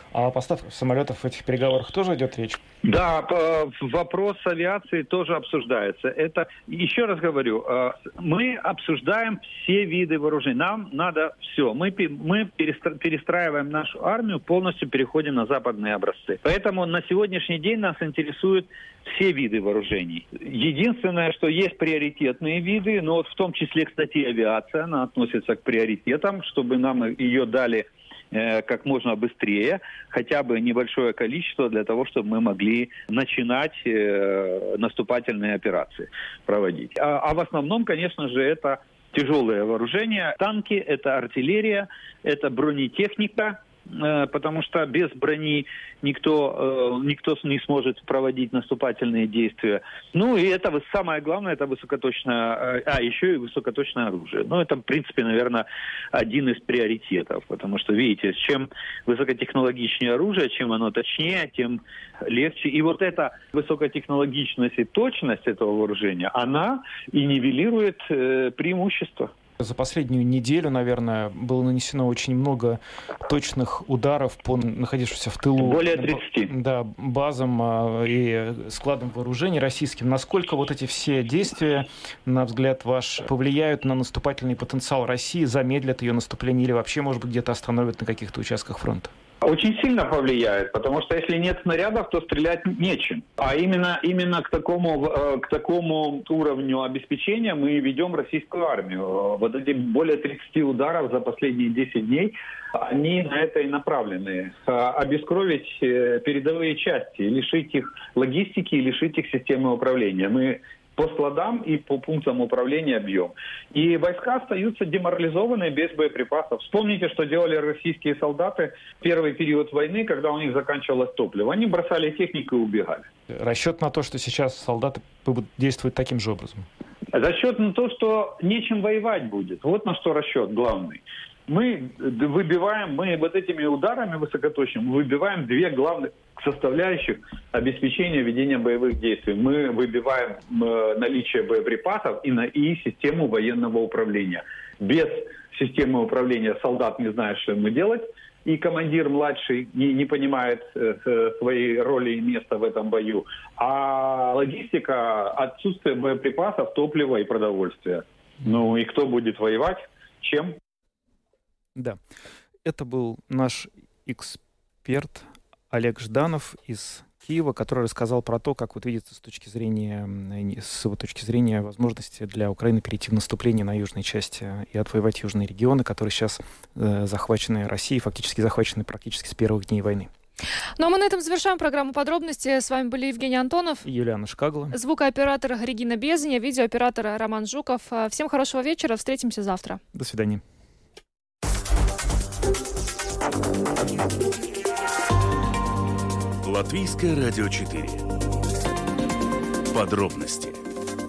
А о поставках самолетов в этих переговорах тоже идет речь? Да, вопрос авиации тоже обсуждается. Это, еще раз говорю, э, мы обсуждаем все виды вооружений. Нам надо все. Мы, мы перестраиваем нашу армию, полностью переходим на западные образцы. Поэтому на сегодняшний день нас интересуют все виды вооружений. Единственное, что есть приоритетные виды, но вот в том числе, кстати, авиация, она относится к приоритетам, чтобы нам ее дали э, как можно быстрее, хотя бы небольшое количество для того, чтобы мы могли начинать э, наступательные операции проводить. А, а в основном, конечно же, это тяжелое вооружение. Танки, это артиллерия, это бронетехника, потому что без брони никто, э, никто не сможет проводить наступательные действия. Ну и это самое главное, это высокоточное, э, а еще и высокоточное оружие. Ну это, в принципе, наверное, один из приоритетов, потому что, видите, чем высокотехнологичнее оружие, чем оно точнее, тем легче. И вот эта высокотехнологичность и точность этого вооружения, она и нивелирует преимущество. За последнюю неделю, наверное, было нанесено очень много точных ударов по находившимся в тылу Более 30. Да, базам а, и складам вооружений российским. Насколько вот эти все действия, на взгляд ваш, повлияют на наступательный потенциал России, замедлят ее наступление или вообще, может быть, где-то остановят на каких-то участках фронта? Очень сильно повлияет, потому что если нет снарядов, то стрелять нечем. А именно, именно к, такому, э, к такому уровню обеспечения мы ведем российскую армию. Вот эти более 30 ударов за последние 10 дней, они на это и направлены. Э, обескровить э, передовые части, лишить их логистики лишить их системы управления. Мы по складам и по пунктам управления объем. И войска остаются деморализованные без боеприпасов. Вспомните, что делали российские солдаты в первый период войны, когда у них заканчивалось топливо. Они бросали технику и убегали. Расчет на то, что сейчас солдаты будут действовать таким же образом? Расчет на то, что нечем воевать будет. Вот на что расчет главный мы выбиваем, мы вот этими ударами высокоточными выбиваем две главных составляющих обеспечения ведения боевых действий. Мы выбиваем э, наличие боеприпасов и, на, и систему военного управления. Без системы управления солдат не знает, что ему делать, и командир младший не, не понимает э, своей роли и места в этом бою. А логистика, отсутствие боеприпасов, топлива и продовольствия. Ну и кто будет воевать? Чем? Да. Это был наш эксперт Олег Жданов из Киева, который рассказал про то, как вот видится с точки зрения, с его точки зрения возможности для Украины перейти в наступление на южной части и отвоевать южные регионы, которые сейчас э, захвачены Россией, фактически захвачены практически с первых дней войны. Ну а мы на этом завершаем программу подробности. С вами были Евгений Антонов и Юлиана Шкагла. Звукооператор Регина Безня, видеооператор Роман Жуков. Всем хорошего вечера. Встретимся завтра. До свидания. Латвийское радио 4. Подробности